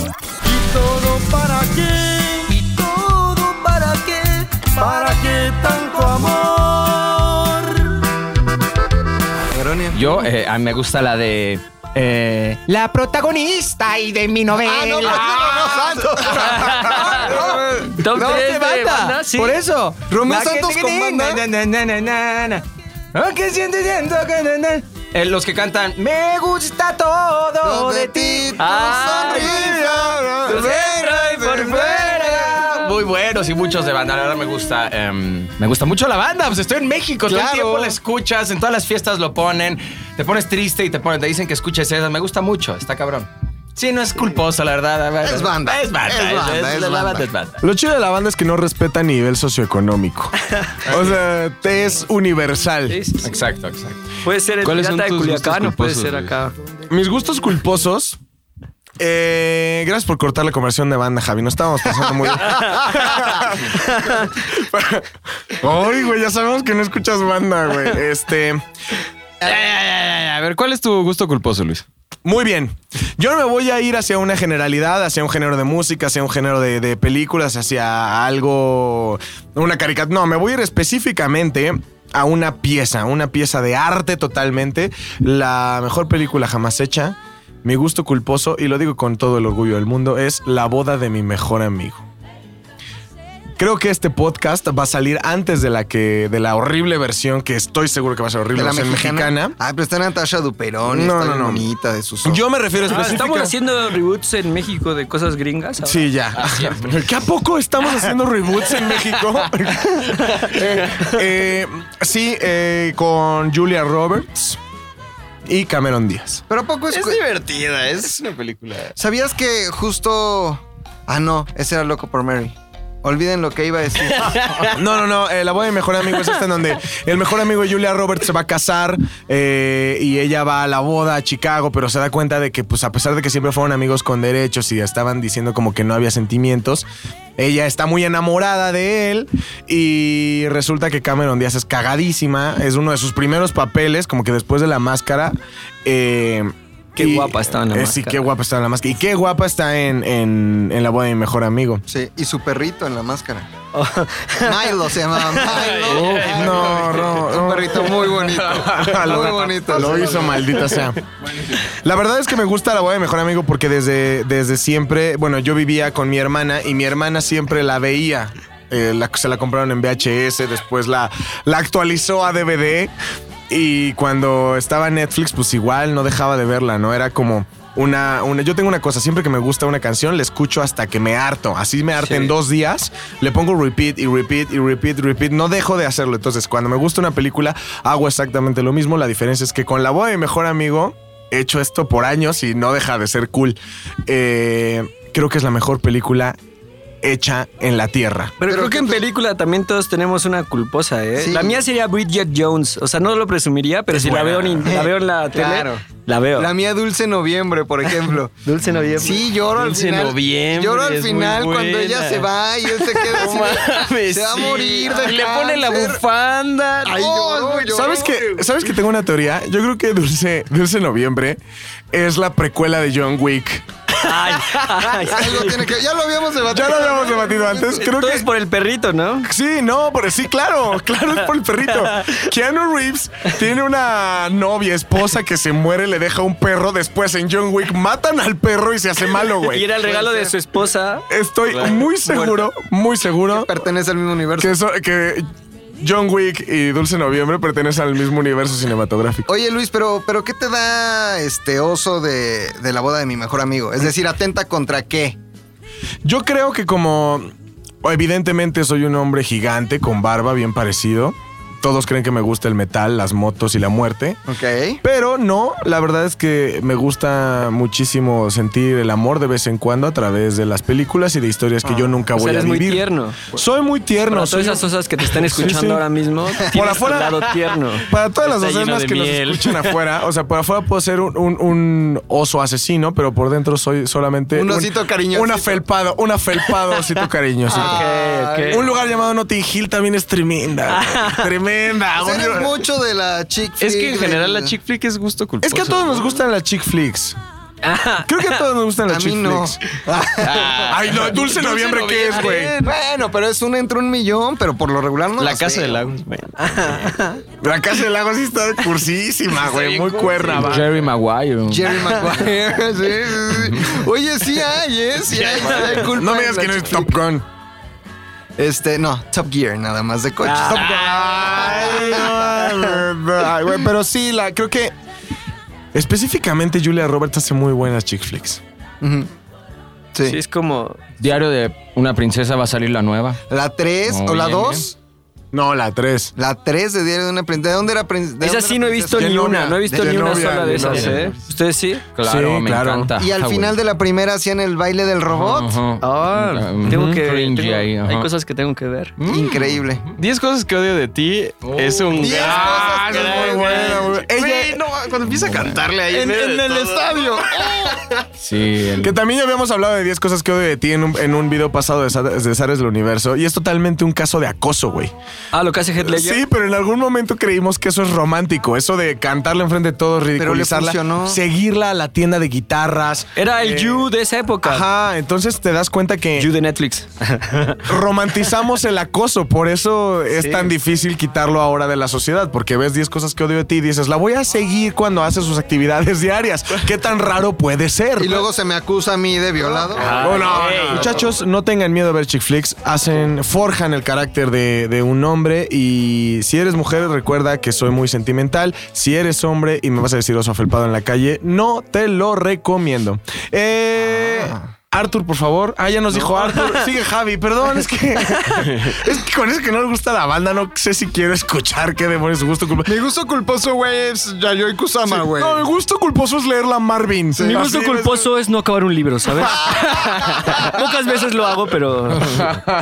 todo para qué? ¿Y todo para qué? ¿Para qué tanto amor? Yo, eh, a mí me gusta la de. eh, la protagonista y de mi novela. no, pues, no, no, Santos. Top No, tres ¿qué de banda? banda, sí. Por eso. Romeo La que Santos te- con banda. na, na, na, na, na, na. Ah, que siente, siento que na, na. Eh, los que cantan Me gusta todo de ti. Ah, tu sonrisa, por fuera. Muy buenos y muchos de banda. La verdad me gusta. em, me gusta mucho la banda. Pues estoy en México. Todo el Claro. tiempo la escuchas. En todas las fiestas lo ponen. Te pones triste y te ponen, te dicen que escuches eso. Me gusta mucho. Está cabrón. Sí, no es culposo, la verdad. A ver, Es banda. Es banda. Es banda, es la banda. es banda. Lo chido de la banda es que no respeta nivel socioeconómico. O sea, te es universal. Exacto, exacto. Puede ser el ¿Cuáles son pirata de tus gustos Culiacán o puede culposos, ser güey? acá. Mis gustos culposos. eh, gracias por cortar la conversión de banda, Javi. No estábamos pasando muy bien. Ay, güey, ya sabemos que no escuchas banda, güey. Este. Eh, A ver, ¿cuál es tu gusto culposo, Luis? Muy bien. Yo no me voy a ir hacia una generalidad, hacia un género de música, hacia un género de, de películas, hacia algo, una caricatura. No, me voy a ir específicamente a una pieza, una pieza de arte totalmente. La mejor película jamás hecha. Mi gusto culposo, y lo digo con todo el orgullo del mundo, es La boda de mi mejor amigo. Creo que este podcast va a salir antes de la que de la horrible versión que estoy seguro que va a ser horrible, De la versión mexicana. mexicana. Ay, pero está Natasha Duperón. No, está no, bien no. bonita de sus Yo me refiero Ah, específicamente. estamos haciendo reboots en México de cosas gringas. ahora? Sí, ya. ¿Qué a poco estamos haciendo reboots en México? Eh, eh, sí, eh, con Julia Roberts y Cameron Díaz. Pero ¿a poco es. Es cu- divertida, es una película. ¿Sabías que justo. Ah, no, ese era loco por Mary. Olviden lo que iba a decir. No, no, no. eh, la boda de mejor amigo es esta en donde el mejor amigo de Julia Roberts se va a casar eh, y ella va a la boda a Chicago, pero se da cuenta de que, pues, a pesar de que siempre fueron amigos con derechos y estaban diciendo como que no había sentimientos, ella está muy enamorada de él y resulta que Cameron Díaz es cagadísima. Es uno de sus primeros papeles, como que después de la máscara. eh, Qué guapa estaba en la eh, Sí, máscara. qué guapa está en la máscara. Y qué guapa está en, en- en la boda de mi mejor amigo. Sí, y su perrito en la máscara. Milo se llamaba Milo. no, no, Un perrito muy bonito. Muy bonito. Lo hizo, maldita sea. La verdad es que me gusta la boda de mejor amigo porque desde, desde siempre, bueno, yo vivía con mi hermana y mi hermana siempre la veía. Eh, la- se la compraron en VHS, después la, la actualizó a DVD y cuando estaba en Netflix, pues igual no dejaba de verla, ¿no? Era como una, una... Yo tengo una cosa, siempre que me gusta una canción, la escucho hasta que me harto. Así me harto en dos días, le pongo repeat y repeat y repeat, repeat. No dejo de hacerlo. Entonces, cuando me gusta una película, hago exactamente lo mismo. La diferencia es que con la voz de mi mejor amigo, he hecho esto por años y no deja de ser cool. Eh, creo que es la mejor película hecha en la Tierra. Pero, Pero creo que en película también todos tenemos una culposa, ¿eh? Sí. La mía sería Bridget Jones. O sea, no lo presumiría, pero si la veo, en, la veo en la tele, Claro. la veo. La mía Dulce Noviembre, por ejemplo. Dulce Noviembre. Sí, lloro Dulce al final. Noviembre Lloro al es muy final cuando buena. ella se va y él se queda así. de- se va a morir de Y le pone la cáncer. Ah, bufanda. Ay, lloró, lloró. Oh, ¿Sabes que, ¿Sabes que tengo una teoría? Yo creo que Dulce, Dulce Noviembre es la precuela de John Wick. Ay, ay. Algo tiene que. Ya lo habíamos debatido. Ya lo habíamos debatido antes. Creo Todo que es por el perrito, ¿no? Sí, no, pero sí, claro, claro, es por el perrito. Keanu Reeves tiene una novia, esposa que se muere, le deja un perro, después en John Wick matan al perro y se hace malo, Y güey. era el regalo de su esposa. Estoy muy seguro, muy seguro Pertenece al mismo universo. que, eso- que John Wick y Dulce Noviembre pertenecen al mismo universo cinematográfico. Oye Luis, pero, pero ¿qué te da este oso de, de la boda de mi mejor amigo? Es decir, atenta contra qué. Yo creo que como evidentemente soy un hombre gigante con barba, bien parecido. todos creen que me gusta el metal, las motos y la muerte. Ok. Pero no, la verdad es que me gusta muchísimo sentir el amor de vez en cuando a través de las películas y de historias que yo nunca Ah. O sea, voy eres a muy vivir. tierno. Soy muy tierno. Para soy todas esas un- cosas que te están escuchando Sí, sí. ahora mismo, Por tienes afuera. tu lado tierno. Para todas las Está lleno docenas de que nos miel. escuchan afuera, o sea, por afuera puedo ser un, un- un oso asesino, pero por dentro soy solamente Un osito cariñosito. Una felpado, una felpado osito cariñosito. Ok, Un lugar llamado Notting Hill también es tremenda. güey. tremenda. O sea, Un- eres mucho de la chick Es que en flick, general del- la chick flick es gusto culposo. Es que a todos nos gustan las chick flicks. Creo que a todos nos gustan A las chick mí no. flicks. Ay, no, dulce, noviembre, ¿qué es, güey? Bueno, pero es un entre un millón, pero por lo regular no. La las casa veo. del lago. es buena. La casa del lago sí está cursísima, güey. Muy cuerna, va. Jerry Maguire. Jerry Maguire. sí, sí, sí. Oye, sí hay, ¿eh? Sí hay. sí hay culpa No me de digas la que no chick es Top Gun. flick. Este, no, Top Gear, nada más de Ah, coches. Top Ay, no, no, ay, güey, pero sí, la, creo que específicamente Julia Roberts hace muy buenas chick flicks. Ujú. Sí. Sí, es como. Diario de una princesa va a salir la nueva. La 3 Muy o la bien, 2. No, la 3. La 3 de Diario de una Princesa. ¿De dónde era prin- de Esa dónde sí era no princesa? he visto De ni novia, una. No he visto de ni una novia, sola de de esas, novia. ¿eh? ¿Ustedes sí? Claro, Sí, me claro. encanta. Y al Ah, final de la primera hacían el baile del robot. güey. Ajá. Ah, Mm, tengo que. cringy tengo- ahí, ajá. hay cosas que tengo que ver. Mm. Increíble. 10 cosas que odio de ti es un. Diez Ah, cosas que gran- odio de ti. güey. Güey, no, cuando empieza a cantarle ahí. medio de todo. estadio. Sí, el- Que también ya habíamos hablado de 10 cosas que odio de ti en un, en un video pasado de, Sa- de Zares del Universo. Y es totalmente un caso de acoso, güey. Ah, lo que hace Heath Ledger. Sí, pero en algún momento creímos que eso es romántico. Eso de cantarla enfrente de todos, ridiculizarla. funcionó. seguirla a la tienda de guitarras. Era el Eh, You de esa época. Ajá, entonces te das cuenta que... You de Netflix. romantizamos el acoso, por eso es tan difícil quitarlo ahora de la sociedad, porque ves 10 cosas que odio de ti y dices, la voy a seguir cuando hace sus actividades diarias. ¿Qué tan raro puede ser? Y luego se me acusa a mí de violado. Ah, No, no, no. Muchachos, no tengan miedo a ver chick flicks. Hacen, forjan el carácter de, de un hombre. Y si eres mujer, recuerda que soy muy sentimental. Si eres hombre y me vas a decir oso afelpado en la calle, no te lo recomiendo. Eh, Arthur, por favor. Ah, ya nos dijo Arthur. Sigue Javi, perdón, es que. es que con eso que no le gusta la banda, no sé si quiero escuchar qué demonios gusto culposo. Mi gusto culposo, güey, es Yayoi Kusama, güey. No, el gusto culposo es leerla Marvin. Mi gusto culposo es no acabar un libro, ¿sabes? Pocas veces lo hago, pero